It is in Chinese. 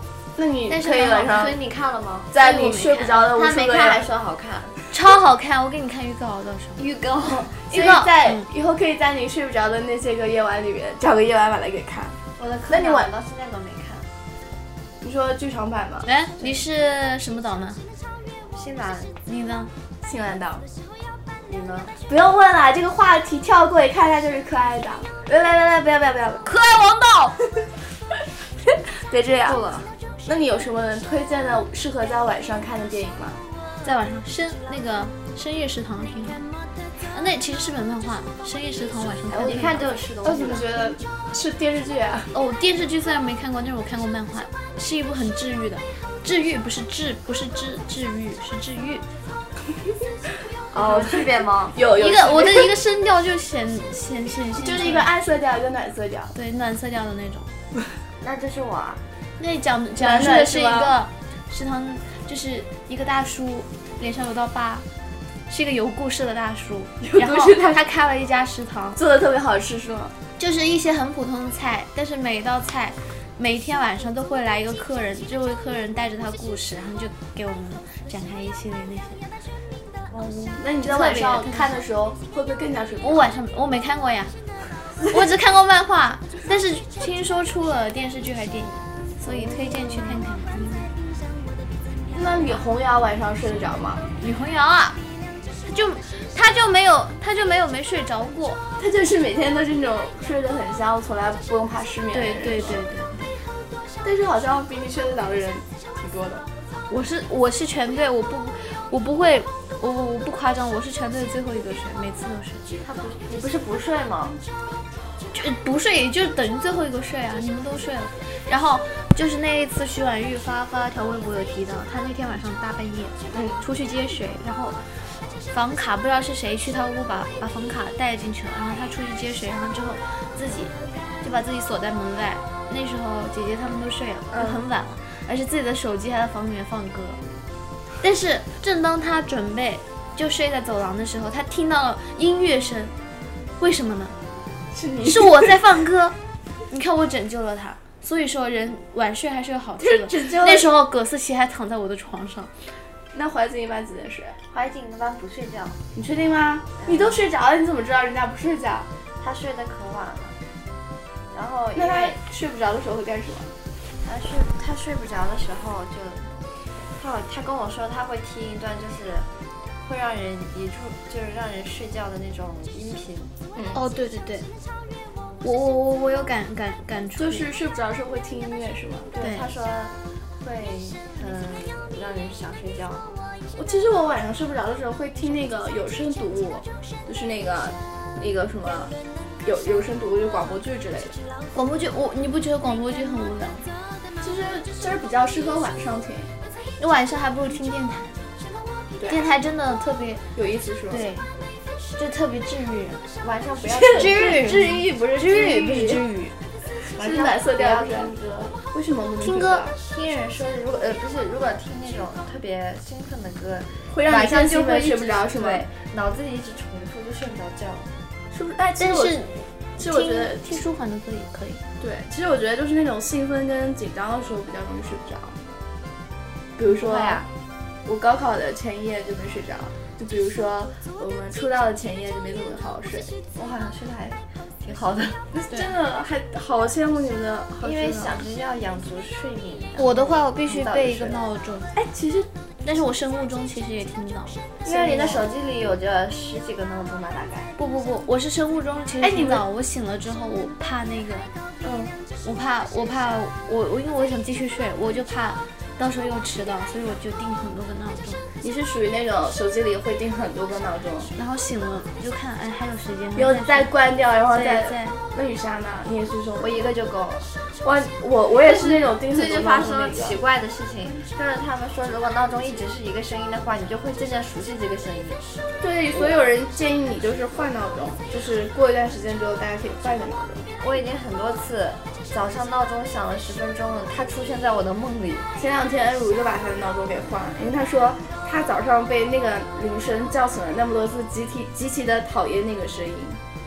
那你但是可以很好晚上所以你看了吗？在所以我你没睡不看着的无啊他数没个看还人说好看，超好看，我给你看预告，到时候。预告。 所以预告在嗯以后可以在你睡不着的那些个夜晚里面找个夜晚把它给看。我的柯那你南晚我到现在都没看，你说剧场版吗？哎，你是什么岛呢？新兰，你呢？新兰岛，你呢？不用问了，这个话题跳过，一看一下就是可爱岛。来来来来，不要不要不要，可爱王道。别这样够。了，那你有什么推荐的适合在晚上看的电影吗？在晚上深那个深夜食堂挺好。啊那其实是本漫画，深夜食堂晚上哎，看我电一影。看就有吃我东西怎么的。觉得是电视剧啊？哦，电视剧虽然没看过，但是我看过漫画，是一部很治愈的。治愈不是治，不是治治愈，是治愈。哦，有区别吗？有有一个我的一个声调就显显显 现，就是一个暗色调，一个暖色调。对暖色调的那种。那就是我啊。那讲讲暖述的暖是是一吧个食堂，就是一个大叔脸上有道疤，是一个有故事的大叔。然后故事大叔他开了一家食堂，做的特别好吃是吗？就是一些很普通的菜，但是每一道菜，每天晚上都会来一个客人，这位客人带着他故事，然后就给我们展开一系列那些。那你在特别晚上特别看的时候会不会更加睡不我晚上我没看过呀，我只看过漫画，但是听说出了电视剧还是电影，所以推荐去看看。着？那李红瑶晚上睡得着吗？李红瑶啊，他就他就没有他就没有没睡着过。她就是每天都是那种睡得很香，从来不用怕失眠的对人。对对对，但是好像比你睡得早的人挺多的。我是我是全队，我不我不会我我我不夸张，我是全队最后一个睡，每次都是。他不，你不是不睡吗？就不睡，也就等于最后一个睡啊，你们都睡了。然后就是那一次，徐婉玉发发条微博有提到，她那天晚上大半夜，嗯出去接水，然后房卡不知道是谁去她屋把把房卡带进去了，然后她出去接水，然后之后自己就把自己锁在门外。那时候姐姐她们都睡了，嗯很晚了，而且自己的手机还在房里面放歌。但是正当她准备就睡在走廊的时候，她听到了音乐声，为什么呢？是你 是我在放歌，你看我拯救了他，所以说人晚睡还是有好处 这的。只就那时候葛思琪还躺在我的床上，那怀子一般几点睡？怀瑾一般不睡觉，你确定吗？你都睡着了，你怎么知道人家不睡觉？他睡得可晚了。然后因那他为睡不着的时候会干什么？他睡他睡不着的时候就，他有他跟我说他会听一段就是会让人一触就是让人睡觉的那种音频，哦，对对对，我我我我有感感感触，就是睡不着的时候会听音乐是吗？对他说会嗯让人想睡觉。我其实我晚上睡不着的时候会听那个有声读物，就是那个那个什么有有声读物，就广播剧之类的。广播剧，我你不觉得广播剧很无聊？其实就是比较适合晚上听，你晚上还不如听电台，对电台真的特别有意思是吗？对，就特别治愈人。晚上不要 治愈治愈不是治愈，愈不是治愈，是晚上蓝色不要调的。听歌。为什么不能听歌听人说，如果呃不是，如果听那种特别兴奋的歌，会让你晚上更就兴会奋，一直睡不着是吗？对，脑子里一直重复就睡不着觉。是不是？哎，其但实我是哎其实我觉得听听舒缓的歌也可以。对，其实我觉得就是那种兴奋跟紧张的时候比较容易睡不着。比如说不会啊我高考的前一夜就没睡着，就比如说我们出道的前一夜就没怎么好好睡，我好像睡得还挺好的，真的还好羡慕你们的好 啊因睡为法想着要养足睡眠。我的话，我必须须备备一一个个闹钟，哎，其实但是我生物钟其实也听不到。因为你的手机里有着十几个闹钟吧，大概。不不不，我是生物钟其实哎你挺们早，我醒了之后我怕那个，嗯，我怕我怕我我因为我想继续睡，我就怕到时候又迟到，所以我就定很多个闹钟，你是属于那种手机里会定很多个闹钟，然后醒了就看哎还有时间，然后再关掉，然后再再再那雨莎呢？你也是这种我一个就够了。我我我也是那种定很最多近闹发钟生的了那奇个。怪的事情，就是他们说，如果闹钟一直是一个声音的话，你就会渐渐熟悉这个声音。对，所有人建议你就是换闹钟，就是过一段时间之后大家可以换一个闹钟。我已经很多次早上闹钟响了十分钟了，它出现在我的梦里。前两天恩如就把她的闹钟给换了，因为她说她早上被那个铃声叫醒了那么多次，集体极其的讨厌那个声音，